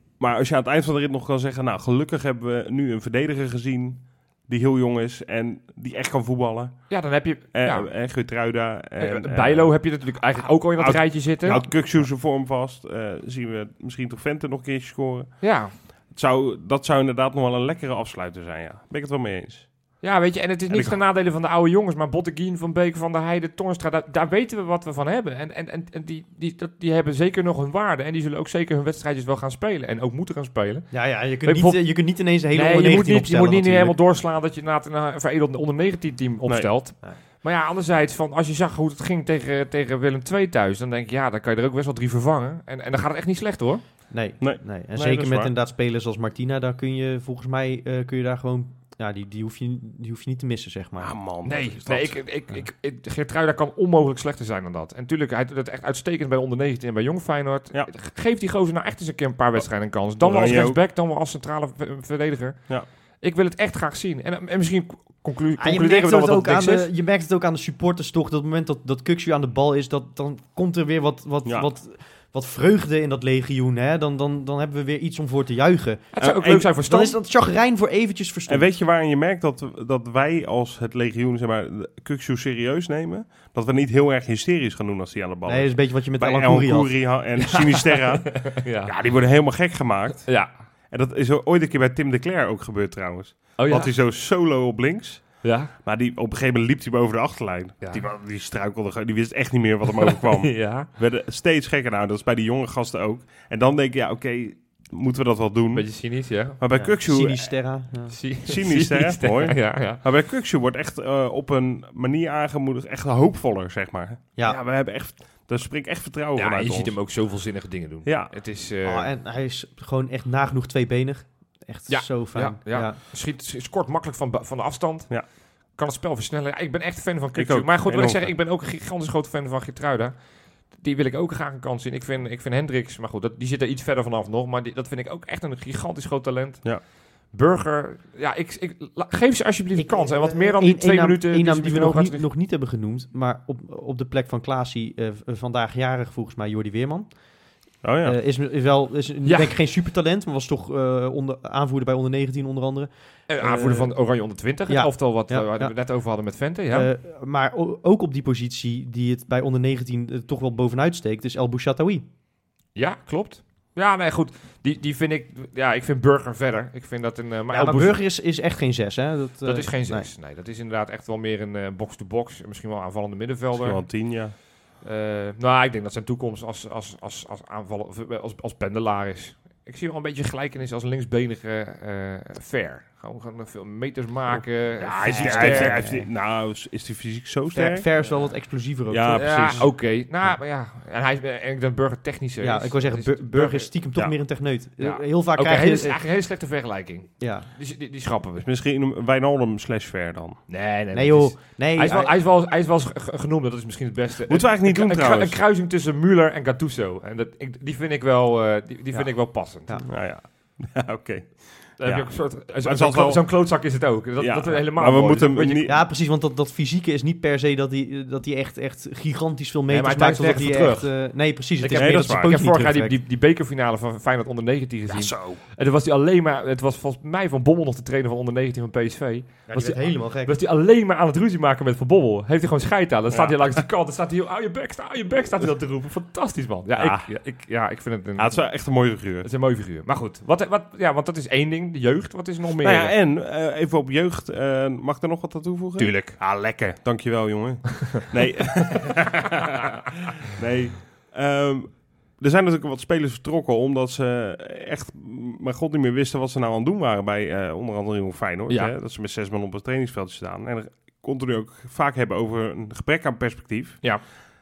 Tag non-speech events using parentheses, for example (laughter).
Maar als je aan het eind van de rit nog kan zeggen, nou gelukkig hebben we nu een verdediger gezien die heel jong is en die echt kan voetballen. ja dan heb je... Eh, ja. En Geertruida. En, Eh, eh, Bijlo heb je natuurlijk eigenlijk ook al in dat Oud- rijtje zitten. Houdt Kukzu zijn vorm vast. eh, zien we misschien toch Vente nog een keertje scoren. ja. Het zou, dat zou inderdaad nog wel een lekkere afsluiter zijn, ja. Ben ik het wel mee eens. ja, weet je, en het is En niet ik- ten nadele van de oude jongens, maar Botteguin, Van Beek, Van der Heijden, Tornstra, daar, daar weten we wat we van hebben. En, en, en, en die, die, dat, die hebben zeker nog hun waarde en die zullen ook zeker hun wedstrijdjes wel gaan spelen en ook moeten gaan spelen. Ja, ja je, Nee, kunt niet, bijvoorbeeld- eh, je kunt niet ineens de hele nee, onder je moet 19 niet, je moet niet opstellen helemaal doorslaan dat je inderdaad een eh, veredeld onder 19-team opstelt. Nee. Maar ja, anderzijds, van, als je zag hoe het ging tegen, tegen Willem II thuis, dan denk je, ja, dan kan je er ook best wel drie vervangen. En, en dan gaat het echt niet slecht hoor. Nee, nee. Nee. En dat zeker is met waar. inderdaad spelers als Martina, daar kun je volgens mij eh, kun je daar gewoon. Ja, die, die, hoef je, die hoef je niet te missen, zeg maar. Ah man. Nee, wat is dat? nee ik, ik, ik, ik, Geertruida kan onmogelijk slechter zijn dan dat. En natuurlijk, hij doet het echt uitstekend bij de onder 19 en bij Jong Feyenoord. Ja. Geef die gozer nou echt eens een keer een paar wedstrijden een kans. Dan wel als Oranje rechtsback, dan wel als centrale ver- verdediger. Ja. Ik wil het echt graag zien. En, en misschien conclu- Ah, je, concluderen merkt we dan het wat ook dat aan niks is. de, je merkt het ook aan de supporters toch. Dat op het moment dat, dat Kuxu aan de bal is, dat, dan komt er weer wat, wat, Ja. wat, wat vreugde in dat legioen. Hè? Dan, dan, dan hebben we weer iets om voor te juichen. Het zou ook En- leuk zijn voor Dan Stan. is dat chagrijn voor eventjes En verstomd. weet je waarin je merkt dat, dat wij als het legioen, zeg maar, Kukzu serieus nemen? Dat we niet heel erg hysterisch gaan doen als die aan de bal nee, dat is is. een beetje wat je met Bij Alan El Koeri had. Khoury ha- en Sinisterra. Ja. ja, die worden helemaal gek gemaakt. ja. En dat is ooit een keer bij Tim de Cler ook gebeurd trouwens. Oh Want hij zo solo op links. Ja. Maar die, op een gegeven moment liep hij boven de achterlijn. Ja. Die, man- die struikelde, gewoon, die wist echt niet meer wat hem overkwam. (laughs) ja. We werden steeds gekker. Nou, dat is bij die jonge gasten ook. En dan denk je, ja, oké, moeten we dat wel doen? Beetje cynisch, ja. Maar bij eh, Ja, Kuksu... Sinisterra. Ja. Cy- Cynisch, hè? cynisch, Mooi. Ja, ja. Maar bij Kuksu wordt echt eh, op een manier aangemoedigd, echt hoopvoller, zeg maar. Ja, Ja. we hebben echt... Daar spreekt echt vertrouwen ja vanuit je ons. ziet hem ook zoveel zinnige dingen doen. Ja, Het is... eh, Oh, en hij is gewoon echt nagenoeg tweebenig. Echt Ja, zo fijn. ja, ja. schiet, scoort makkelijk van, ba- van de afstand. Ja. Kan het spel versnellen. Ja, ik ben echt fan van Ik Kukçu. ook. Maar goed, wil ik Enorm zeggen, ik ben ook een gigantisch grote fan van Gertruida. Die wil ik ook graag een kans zien. Ik vind, ik vind Hendricks, maar goed, dat, die zit er iets verder vanaf nog. Maar die- dat vind ik ook echt een gigantisch groot talent. Ja. Burger, ja, ik, ik, la- geef ze alsjeblieft een Ik- kans. En wat eh, meer dan één- die twee één naam- minuten. één naam ze die we misschien nog ook niet, gaan- nog niet hebben genoemd, maar op, op de plek van Klaasie, eh, v- eh, vandaag jarig volgens mij Jordi Weerman. Oh ja. Eh, is me- is wel, is een- Ja. denk ik geen supertalent, maar was toch eh, onder, aanvoerder bij onder 19 onder andere. Eh, aanvoerder van Oranje onder 20. ja. Het elftal wat Ja, eh, waar ja. we het net over hadden met Vente. Ja. Eh, maar o- ook op die positie die het bij onder 19 eh, toch wel bovenuit steekt, is El Bouchatoui. ja, klopt. Ja, nee, goed. Die, die vind ik... Ja, ik vind Burger verder. Ik vind dat een... eh, Maar, El maar Bouch- Burger is, is echt geen zes, hè? Dat, eh, Dat is geen nee. zes. Nee. dat is inderdaad echt wel meer een eh, box-to-box. Misschien wel aanvallende middenvelder. Misschien wel een tien, ja. Eh, nou, ik denk dat zijn toekomst als, als, als, als aanvallen, of, eh, als, als pendelaar is. Ik zie wel een beetje gelijkenis als linksbenige eh fair. Gewoon, gewoon veel meters maken. eh, Ja, hij is, fysiek hij heeft- sterk. hij heeft- nou, is- is die fysiek zo Ver, sterk? Ver is wel wat explosiever ook. Ja, toch? Ja, precies. oké. Nou, maar ja. En hij is, eh, en ik denk burger technischer. Ja, is. ik wil zeggen, Dat is- Bur- Burger is stiekem toch Ja. meer een techneut. Eh, Ja. Heel vaak Ook een krijg hele, je... eigenlijk een hele slechte vergelijking. ja. Die, die, die schrappen we. Dus misschien een Wijnaldum slash Ver dan. Nee, nee. Nee dat joh, is- nee. hij, is wel, hij, is wel, hij is wel eens ge- genoemd, dat is misschien het beste. Moeten we eigenlijk niet Een- doen een, kru- trouwens. Een kruising tussen Müller en Gattuso. En dat, ik, die vind ik wel, eh, die, die vind Ja. ik wel passend. Ja. Nou ja, (laughs) ja oké. Dan heb Ja. je ook een soort- en zo- het Zo'n zal wel- zo'n klootzak is het ook. Dat, Ja, dat is helemaal maar we mooi. moeten Dus een hem beetje- niet... Ja, precies, want dat, dat fysieke is niet per se dat hij dat die echt, echt gigantisch veel meters maar hij maakt. duikt of er dat echt hij voor echt, eh, nee, precies. Het heb- is Ik nee, meer dat dat is hij Ik zijn heb vorig jaar pootje die, niet terugtrekt. die, die bekerfinale van Feyenoord onder 19 gezien. zo. en toen was hij alleen maar, het was volgens mij Van Bommel nog de trainer van onder 19 van PSV. was werd hij helemaal gek. Was hij alleen maar aan het ruzie maken met Van Bommel. Heeft hij gewoon scheid aan. Dan staat Ja. hij langs de kant. Dan staat hij, hou je bek, sta- hou je bek, staat hij dat te roepen. Fantastisch man. Ja, Ja. Ik, ja, ik, ja, ik vind het een, Ja, het is wel echt een mooie figuur. het is een mooie figuur. Maar goed, wat, wat, ja, want dat is één ding. De jeugd, wat is nog meer? Nou ja, en eh, even op jeugd. eh, mag ik er nog wat aan toevoegen? Tuurlijk. Ah, lekker. Dankjewel, (laughs) jongen. nee. nee. Ehm, er zijn natuurlijk wat spelers vertrokken omdat ze echt, mm, mijn god, niet meer wisten wat ze nou aan het doen waren bij eh, onder andere Jong Feyenoord. Ja. Hè? Dat ze met zes man op het trainingsveld staan. En er continu ook vaak hebben over een gebrek aan perspectief. Ja.